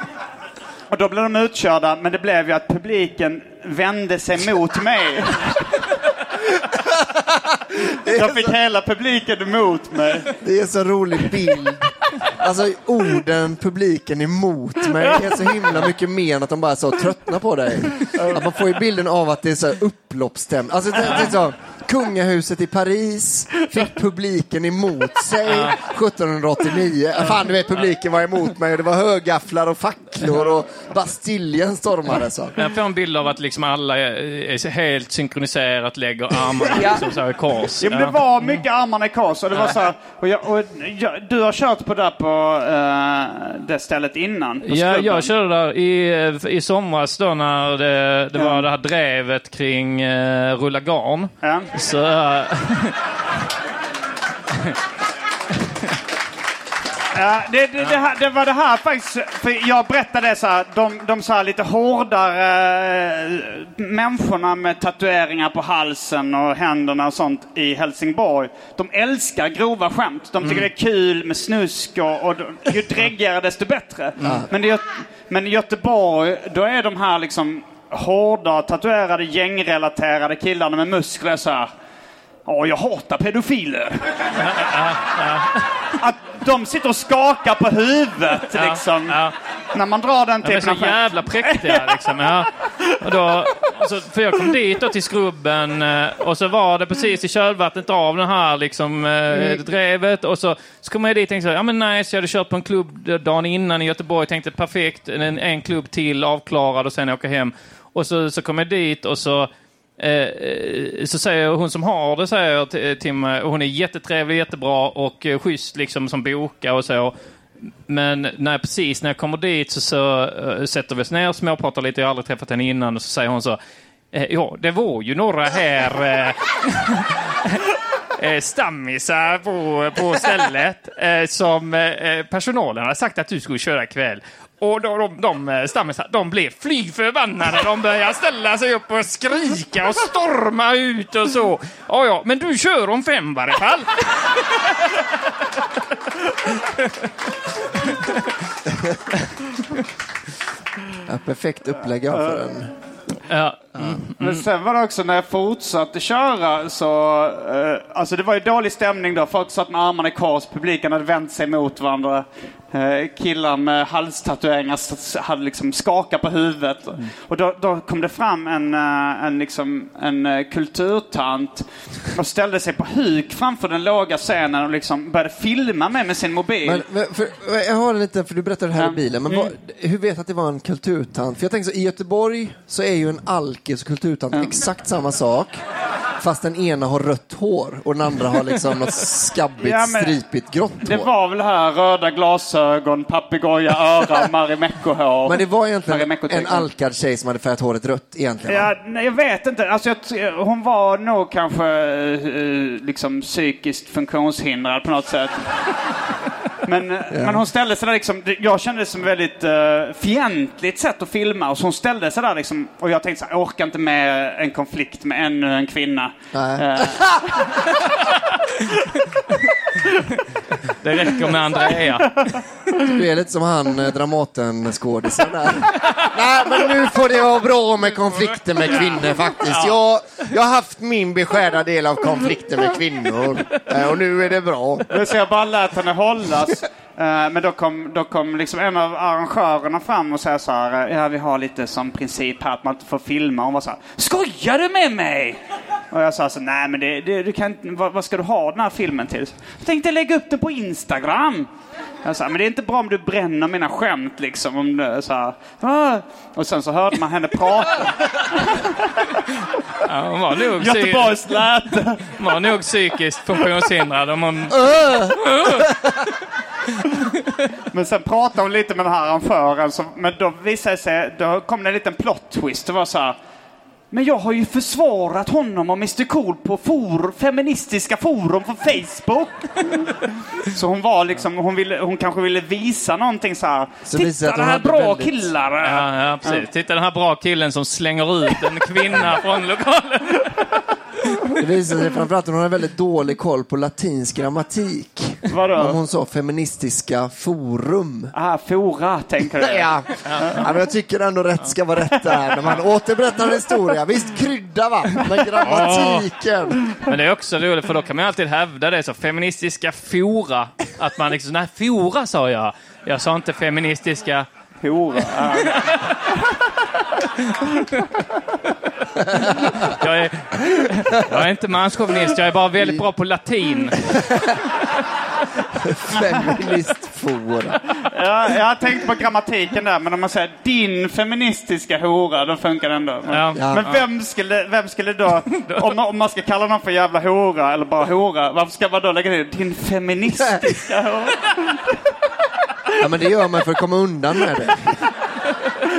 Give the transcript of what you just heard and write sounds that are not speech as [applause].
Och då blev de utkörda, men det blev ju att publiken vände sig mot mig. Jag fick hela publiken emot mig. Det är så rolig bild. Alltså orden publiken emot mig är så himla mycket mer än att de bara så tröttnar på dig. Att man får ju bilden av att det är så upploppsstämning. Alltså det, det är så, kungahuset i Paris fick publiken emot sig 1789. Fan du vet publiken var emot mig och det var högafflar och facklor och Bastiljen stormade. Så. Jag får en bild av att liksom alla är, är helt synkroniserat, lägger armarna Ja. liksom så här i kors. Ja, men det var mycket armarna i kors och det var så här, och jag, och jag, Du har kört på där på eh, det stället innan? Ja, Skrubben. jag körde där i, i somras då när det, det var det här drevet kring uh, rulla garn. Så, eh, [laughs] Ja, det, det, det, här, det var det här faktiskt, för jag berättade så här, de, de så här lite hårdare eh, människorna med tatueringar på halsen och händerna och sånt i Helsingborg, de älskar grova skämt. De tycker Mm. det är kul med snusk och, och de- ju dräggigare desto bättre. Ja. Men, det, men i Göteborg, då är de här liksom hårda, tatuerade, gängrelaterade killarna med muskler så här. Ja, jag hatar pedofiler. Att de sitter och skakar på huvudet Ja, liksom. När man drar den De är typen så jävla präktiga liksom. Ja. Och då, alltså, för jag kom dit då till Skrubben eh, och så var det precis i kölvattnet av den här liksom, eh, Mm. drevet. Och så, så kom jag dit och tänkte så, ja men nice, jag hade kört på en klubb dagen innan i Göteborg. Tänkte perfekt, en, en klubb till avklarad och sen åka hem. Och så, så kom jag dit och så Eh, eh, så säger hon som har det säger Tim, till mig, och hon är jättetrevlig, jättebra och eh, schysst liksom som bokar och så. Men när, precis när jag kommer dit så, så sätter vi oss ner och småpratar lite. Jag har aldrig träffat henne innan och så säger hon så. Eh, ja, det var ju några här eh, [laughs] stammisar på, på stället eh, som eh, personalen har sagt att du skulle köra ikväll. Och då, de, de eh, stammisar, de blev fly förbannade. De började ställa sig upp och skrika och storma ut och så. Ja, ja, men du kör om fem i varje fall. Ja, perfekt upplägg för en. Ja. Men sen var det också när jag fortsatte köra så, eh, alltså det var ju dålig stämning då. Folk satt med armarna i kors, publiken hade vänt sig mot varandra. Eh, killar med halstatueringar hade liksom skakat på huvudet. Och då, då kom det fram en, eh, en, liksom, en eh, kulturtant och ställde sig på huk framför den låga scenen och liksom började filma mig med sin mobil. Men, för, jag har en liten, för du berättade det här i bilen, men vad, hur vet du att det var en kulturtant? För jag tänker så, i Göteborg så är ju en alkis och kulturtant exakt samma sak. Fast den ena har rött hår och den andra har liksom något [laughs] skabbigt, Ja, men- stripigt grått Det hår. var väl här röda glasögon, papegoja, öra, [laughs] Marimekko-hår. Men det var egentligen en alkad tjej som hade färgat håret rött egentligen. Ja, nej, jag vet inte. Alltså, jag, hon var nog kanske eh, liksom psykiskt funktionshindrad på något sätt. [laughs] Men, eh, men hon ställde sig där liksom, jag kände det som ett väldigt uh, fientligt sätt att filma. Och så hon ställde sig där liksom, och jag tänkte så här, jag orkar inte med en konflikt med ännu en kvinna. Nej. Eh, [laughs] Det räcker med Andrea. Du är lite som han eh, Dramaten-skådisen där. Nej, men nu får det vara bra med konflikter med kvinnor faktiskt. Jag, jag har haft min beskärda del av konflikter med kvinnor. Eh, Och nu är det bra. Men Så jag bara lät henne hållas. Eh, Men då kom, då kom liksom en av arrangörerna fram och sa så här, ja vi har lite som princip här att man inte får filma. Hon var så här, skojar du med mig? Och jag sa så nej men det, det, du kan vad, vad ska du ha den här filmen till? Jag tänkte lägga upp den på Instagram. Jag sa, men det är inte bra om du bränner mina skämt liksom. Om du, så här, "Ah." Och sen så hörde man henne prata. [laughs] Ja, hon var nog, Göteborgs hon var nog psykiskt funktionshindrad om hon... [laughs] Men sen pratade hon lite med den här arrangören. Så, men då visade det sig, då kom det en liten plot twist. Det var så här. Men jag har ju försvarat honom och Mr Cool på for, feministiska forum på Facebook. Så hon var liksom, hon, ville, hon kanske ville visa någonting så här. Så Titta hon här bra väldigt- killar. Ja, ja, precis. Titta den här bra killen som slänger ut en kvinna från lokalen. Det visar sig framförallt att hon har väldigt dålig koll på latinsk grammatik. Vadå? Om hon sa feministiska forum. Ah, fora, tänker du? [laughs] Ja. ja, men jag tycker ändå rätt ska vara rätt där när man återberättar en historia. Visst, krydda va, men grammatiken. Men det är också roligt för då kan man alltid hävda det så feministiska fora. Att man liksom, nej fora sa jag. Jag sa inte feministiska Hora. Ja. Jag är, jag är inte manschauvinist, jag är bara väldigt bra på latin. Feministfora. Ja, jag har tänkt på grammatiken där, men om man säger din feministiska hora, då funkar det ändå. Men, Ja. Ja. men vem, skulle, vem skulle då, om, man- om man ska kalla någon för jävla hora eller bara hora, varför ska man då lägga till din feministiska hora? Ja, men det gör man för att komma undan med det.